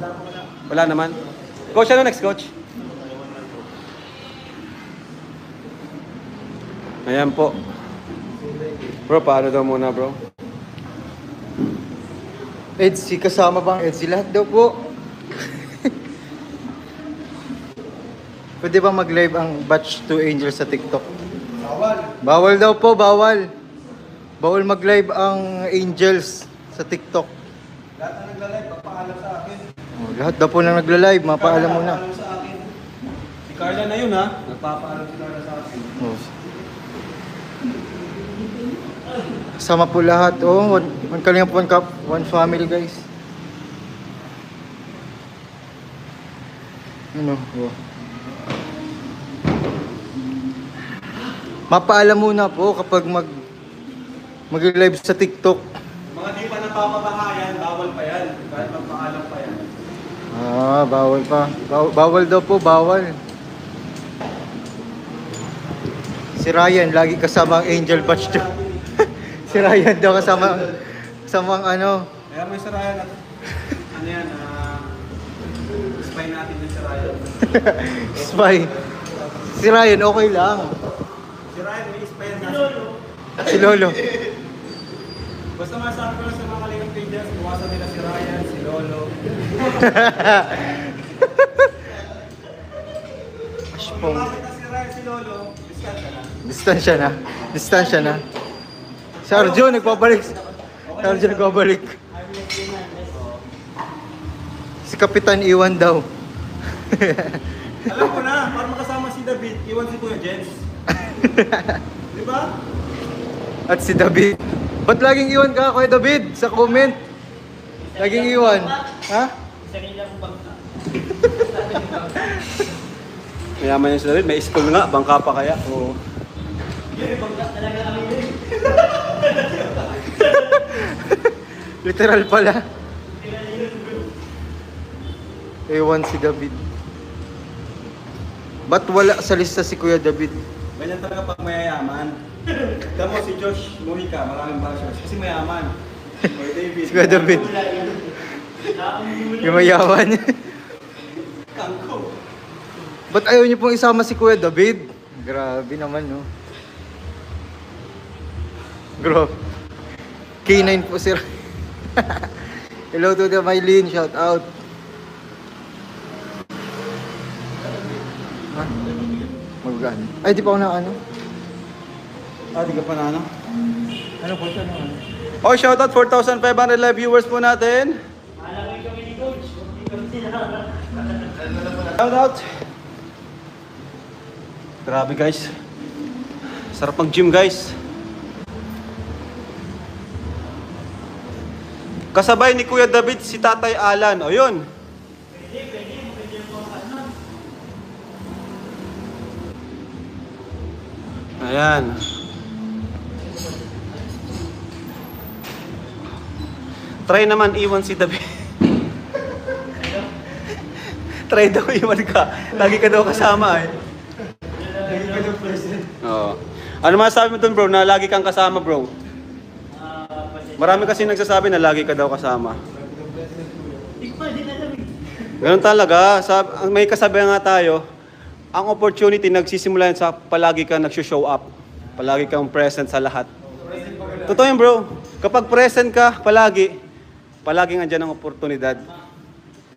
Wala naman. Coach, ano next, coach? Ayan po. Bro, paano daw muna, bro? Edsi, kasama bang Edsi? Lahat daw po. Pwede ba mag-live ang Batch 2 Angels sa TikTok? Bawal. Bawal daw po, bawal. Bawal mag-live ang Angels sa TikTok. Lahat na nagla-live, papaalam sa akin. Oh, lahat daw po nang nagla-live, mapaalam mo na. Sa akin. Si Carla na yun, ha? Nagpapaalam si Carla sa akin. Oh. Kasama po lahat. Oh, one, one kalingap, one cup, one family guys. Ano? Oh. Mapaalam muna po kapag mag mag-live sa TikTok. Mga di pa napapabahayan, bawal pa yan. Kahit magpaalam pa yan. Ah, bawal pa. Bawal, bawal daw po, bawal. Si Ryan, lagi kasama ang Angel Batch 2. Si Ryan daw kasama kasama ang ano. Kaya may sarayan at ano yan, ah, spy natin yung sarayan. Spy. Si Ryan, okay lang. Si Ryan, may spy yan natin. Si Lolo. Basta masabi ko lang sa mga kalingang pages, iwasan nila si Ryan, si Lolo. Kung Ashpong. makita si Ryan, si Lolo, discount ka na. Distansya na. Distansya na. Nagpabalik. Si Arjun, nagpabalik. Si Kapitan Iwan daw. Alam ko na, para makasama si David, iwan si Kuya Jens. Di ba? At si David. Ba't laging iwan ka, Kuya David? Sa comment. Laging iwan. Ha? Mayaman yung si David, may school nga, bangka pa kaya. Oo. Yun, bangka talaga kami. Literal pala. Ewan si David. Ba't wala sa lista si Kuya David? Ganyan talaga pag mayayaman. Tama si Josh Monica, maraming bashers. Kasi mayaman. Kuya David. Si Kuya David. Yung mayawan. Ba't ayaw niyo pong isama si Kuya David? Grabe naman, no? Grabe. K9 po sir. Hello to the Mylene, shout out. Ha? Magkano? Ay, di pa ako na ano? Ah, di ka pa na ano? Ano po siya? Ano? Oh, shoutout 4,500 live viewers po natin. Malaki kami ni Coach. Sila. Shoutout. Grabe guys. Sarap mag-gym guys. Kasabay ni Kuya David si Tatay Alan. O yun. Ayan. Try naman iwan si David. Try daw iwan ka. Lagi ka daw kasama eh. Oo. Ano masasabi mo dun bro na lagi kang kasama bro? Marami kasi nagsasabi na lagi ka daw kasama. Ganun talaga. Sab ang may kasabihan nga tayo, ang opportunity nagsisimula yan sa palagi kang nag-show up. Palagi kang present sa lahat. Totoo yun bro. Kapag present ka palagi, palaging andyan ang oportunidad.